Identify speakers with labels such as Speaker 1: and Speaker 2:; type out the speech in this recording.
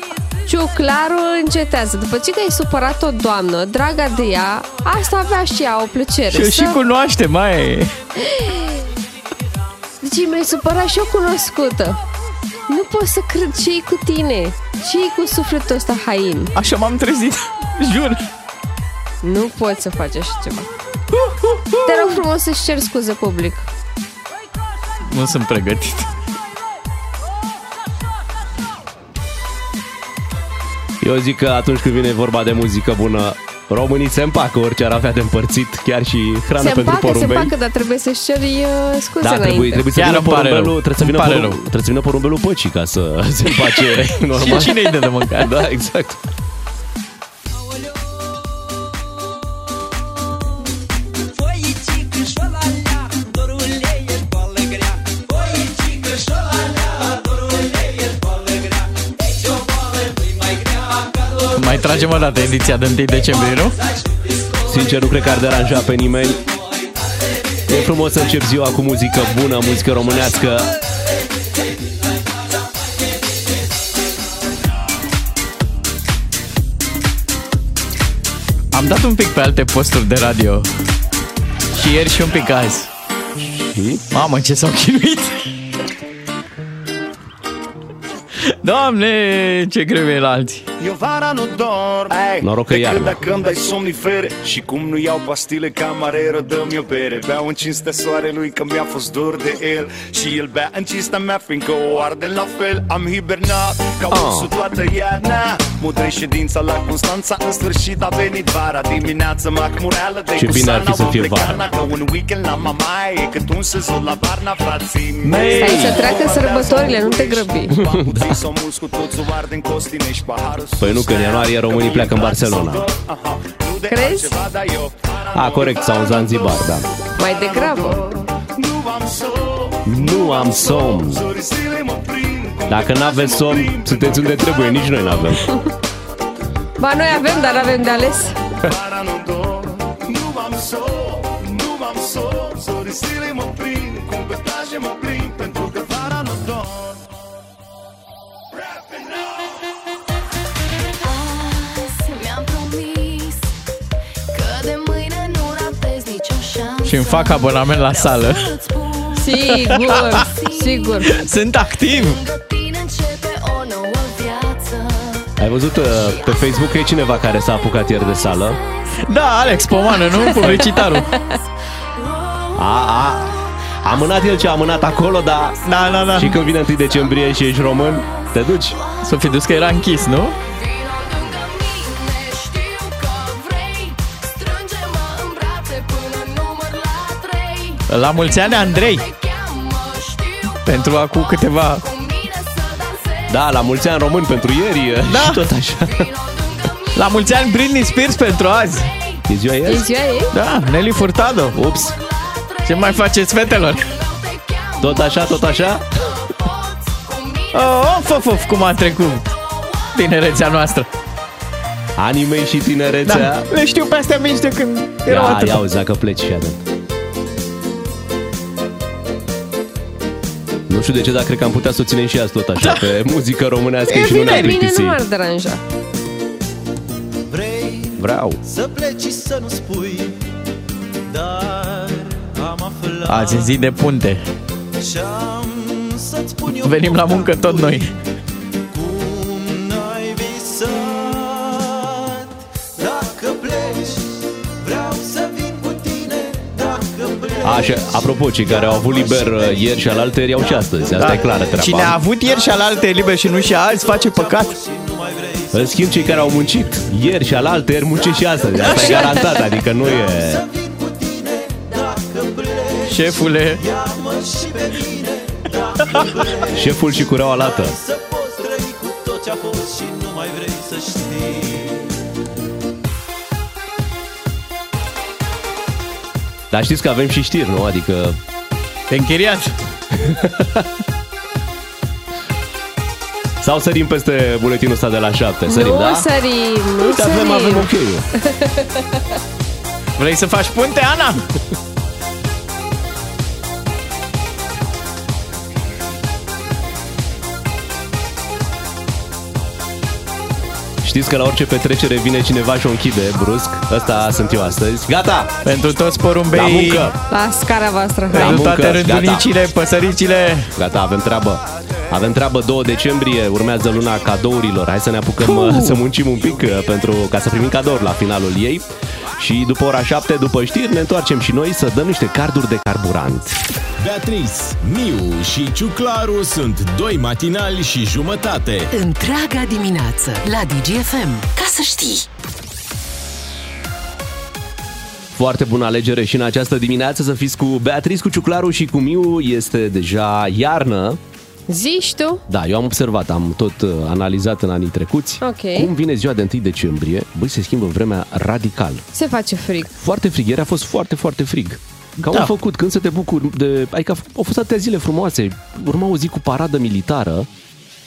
Speaker 1: Ciuclarul încetează. După ce te-ai supărat o doamnă, draga de ea, asta avea și ea o plăcere.
Speaker 2: Și și cunoaște, mai.
Speaker 1: Deci mi-ai supărat și o cunoscută. Nu pot să cred ce e cu tine. ce e cu sufletul ăsta hain.
Speaker 2: Așa m-am trezit, jur.
Speaker 1: Nu poți să faci așa ceva. Te rog frumos să-și cer scuze public.
Speaker 2: Nu sunt pregătit.
Speaker 3: Eu zic că atunci când vine vorba de muzică bună, Românii se împacă orice ar avea de împărțit, chiar și hrană
Speaker 1: Se
Speaker 3: pentru
Speaker 1: împacă, se
Speaker 3: porumbei.
Speaker 1: împacă, dar trebuie să-și ceri uh, scuze
Speaker 3: Da, trebuie,
Speaker 1: înainte.
Speaker 3: trebuie să
Speaker 2: Chiar
Speaker 3: vină
Speaker 2: îmi pare
Speaker 3: porumbelul,
Speaker 2: rău.
Speaker 3: trebuie să
Speaker 2: Îmi
Speaker 3: vină,
Speaker 2: pare
Speaker 3: porum,
Speaker 2: rău.
Speaker 3: trebuie să vină porumbelul păcii ca să se împace normal.
Speaker 2: Și cine îi dă de mâncare?
Speaker 3: Da, exact.
Speaker 4: Foiecică șolalea, dorul ei e boală grea Foiecică șolalea, dorul ei e boală grea Deci o boală nu-i mai grea Ca doar
Speaker 2: Mai tragem o dată ediția de 1 decembrie, nu?
Speaker 3: Sincer, nu cred că ar deranja pe nimeni. E frumos să încep ziua cu muzică bună, muzică românească.
Speaker 2: Am dat un pic pe alte posturi de radio. Și ieri și un pic azi.
Speaker 3: Și?
Speaker 2: Mamă, ce s-au chinuit! Doamne, ce greu e la alții.
Speaker 5: Eu vara nu dorm Ei,
Speaker 3: Noroc că e
Speaker 5: decât
Speaker 3: iarnă.
Speaker 5: dacă îmi dai somnifere Și cum nu iau pastile camareră Dă-mi o bere Beau în cinstea soarelui că mi-a fost dor de el Și el bea în cinstea mea Fiindcă o arde la fel Am hibernat ca
Speaker 3: Ah.
Speaker 5: ursul toată iarna Mutrei ședința la Constanța În sfârșit a venit vara Dimineața macmureală de
Speaker 3: Ce
Speaker 5: cu
Speaker 3: bine ar fi
Speaker 5: sarna
Speaker 3: să
Speaker 5: vom
Speaker 3: fie
Speaker 5: pleca
Speaker 3: vară.
Speaker 5: Dacă un weekend la mamaie Cât un sezon la Barna, frații mei
Speaker 1: Stai să treacă sărbătorile, nu te grăbi.
Speaker 5: da. s-o mulți cu toți o arde în costine și paharul sus.
Speaker 3: Păi nu, că în ianuarie românii pleacă în Barcelona.
Speaker 5: Aha, nu de
Speaker 1: Crezi?
Speaker 5: altceva, dar eu
Speaker 3: A, corect, sau în Zanzibar, da.
Speaker 1: Mai degrabă.
Speaker 5: Nu am somn
Speaker 3: Nu am somn.
Speaker 5: Zorii zilei mă prind cum
Speaker 3: Dacă
Speaker 5: de
Speaker 3: n-aveți
Speaker 5: casă mă
Speaker 3: somn,
Speaker 5: prind,
Speaker 3: sunteți unde trebuie, nici noi n-avem.
Speaker 1: Ba, noi avem, dar avem de ales.
Speaker 5: Vara nu dorm Nu am somn Nu am somn Zorii zilei mă prind Cum pe plaje mă prind Pentru că vara nu dorm
Speaker 6: Azi mi-am promis că de mâine nu ratez nicio șansă.
Speaker 2: Și îmi fac abonament la sală.
Speaker 6: Să-ți spun
Speaker 1: Sigur, sigur.
Speaker 2: Sunt activ!
Speaker 6: că tine începe o nouă viață.
Speaker 3: Ai văzut uh, pe Facebook că e cineva care s-a apucat ieri de sală?
Speaker 2: Da, Alex Pomană, nu? Publicitarul.
Speaker 3: A, a, a amânat el ce a amânat acolo, dar...
Speaker 2: Da, da, da.
Speaker 3: Și când vine 1 decembrie și ești român, te duci.
Speaker 2: S-o fi dus că era închis, nu?
Speaker 6: Vino lângă mine, știu că vrei. Strânge-mă în brațe până număr la trei.
Speaker 2: La mulți ani, Andrei.
Speaker 6: Te cheamă, știu
Speaker 2: Pentru acum câteva...
Speaker 6: cu mine să dansezi.
Speaker 3: Da, la mulți ani români pentru ieri uh,
Speaker 2: Da.
Speaker 3: și tot așa.
Speaker 6: Vino lângă mine,
Speaker 2: La mulți ani, Britney Spears pentru azi.
Speaker 3: E ziua
Speaker 1: E
Speaker 3: ieri?
Speaker 1: ziua ei?
Speaker 2: Da, Nelly Furtado.
Speaker 3: Ups,
Speaker 6: la trei.
Speaker 2: Ce mai faceți,
Speaker 6: Vreau
Speaker 2: fetelor?
Speaker 6: te cheamă,
Speaker 3: tot așa, tot așa?
Speaker 6: poți cu mine
Speaker 2: Oh, of, of, of, cum a trecut tinerețea noastră.
Speaker 3: Anii mei și
Speaker 2: Da,
Speaker 3: tinerețea.
Speaker 2: le știu pe astea mici de când erau
Speaker 3: Da,
Speaker 2: atât.
Speaker 3: ia uzi, dacă pleci și atât. Nu știu de ce, dar cred că am putea să o ținem și azi tot așa, da. pe muzică românească
Speaker 2: E
Speaker 3: și nu ne-am
Speaker 2: vineri.
Speaker 1: Bine,
Speaker 3: plictisi.
Speaker 1: nu m-ar deranja.
Speaker 4: Vrei
Speaker 3: Vreau.
Speaker 4: să pleci și să nu spui Dar am aflat
Speaker 2: Azi e zi de punte.
Speaker 4: și am să-ți spun eu
Speaker 2: Venim la muncă tot noi.
Speaker 4: Cum n-ai visat Dacă pleci Vreau să vin cu tine Dacă pleci
Speaker 3: Așa, apropo, cei care au avut liber uh, ieri și alaltă ieri au
Speaker 1: Da.
Speaker 3: și astăzi. Asta e clară treaba.
Speaker 2: Cine a avut ieri și alaltă e liber și nu și azi, face păcat.
Speaker 3: În schimb, cei care au muncit ieri și alaltă ieri muncesc și astăzi. Asta e garantat, adică nu e...
Speaker 2: Șefule,
Speaker 3: Șeful și cureaua lată. Dar știți că avem și știri, nu? Adică
Speaker 2: te închiriat.
Speaker 3: Sau sărim peste buletinul ăsta de la 7. Sărim,
Speaker 1: nu
Speaker 3: da?
Speaker 1: sărim, nu
Speaker 3: Uite, avem,
Speaker 1: sărim.
Speaker 3: avem ok
Speaker 2: Vrei să faci punte, Ana?
Speaker 3: Știți că la orice petrecere vine cineva și o închide brusc. Asta sunt eu astăzi. Gata!
Speaker 2: Pentru toți
Speaker 3: La
Speaker 2: porumbei,
Speaker 3: muncă!
Speaker 1: La scara voastră, hai.
Speaker 2: pentru
Speaker 3: muncă,
Speaker 2: toate
Speaker 3: gata.
Speaker 2: rândunicile, păsăricile.
Speaker 3: Gata, avem treabă. Avem treabă 2 decembrie, urmează luna cadourilor. Hai să ne apucăm uh. să muncim un pic uh, pentru ca să primim cadouri la finalul ei. Și după ora 7, după știri, ne întoarcem și noi să dăm niște carduri de carburant.
Speaker 7: Beatrice, Miu și Ciuclaru sunt doi matinali și jumătate.
Speaker 8: Întreaga dimineață la DGFM. Ca să știi!
Speaker 3: Foarte bună alegere și în această dimineață să fiți cu Beatriz, cu Ciuclaru și cu Miu. Este deja iarnă.
Speaker 1: Zici tu?
Speaker 3: Da, eu am observat, am tot uh, analizat în anii trecuți.
Speaker 1: Ok.
Speaker 3: Cum vine ziua de 1 decembrie, băi, se schimbă vremea radical.
Speaker 1: Se face frig.
Speaker 3: Foarte frig, ieri a fost foarte, foarte frig. Ca da.
Speaker 2: Da.
Speaker 3: am făcut, când să te bucuri de... Adică au fost atâtea zile frumoase, urma o zi cu paradă militară.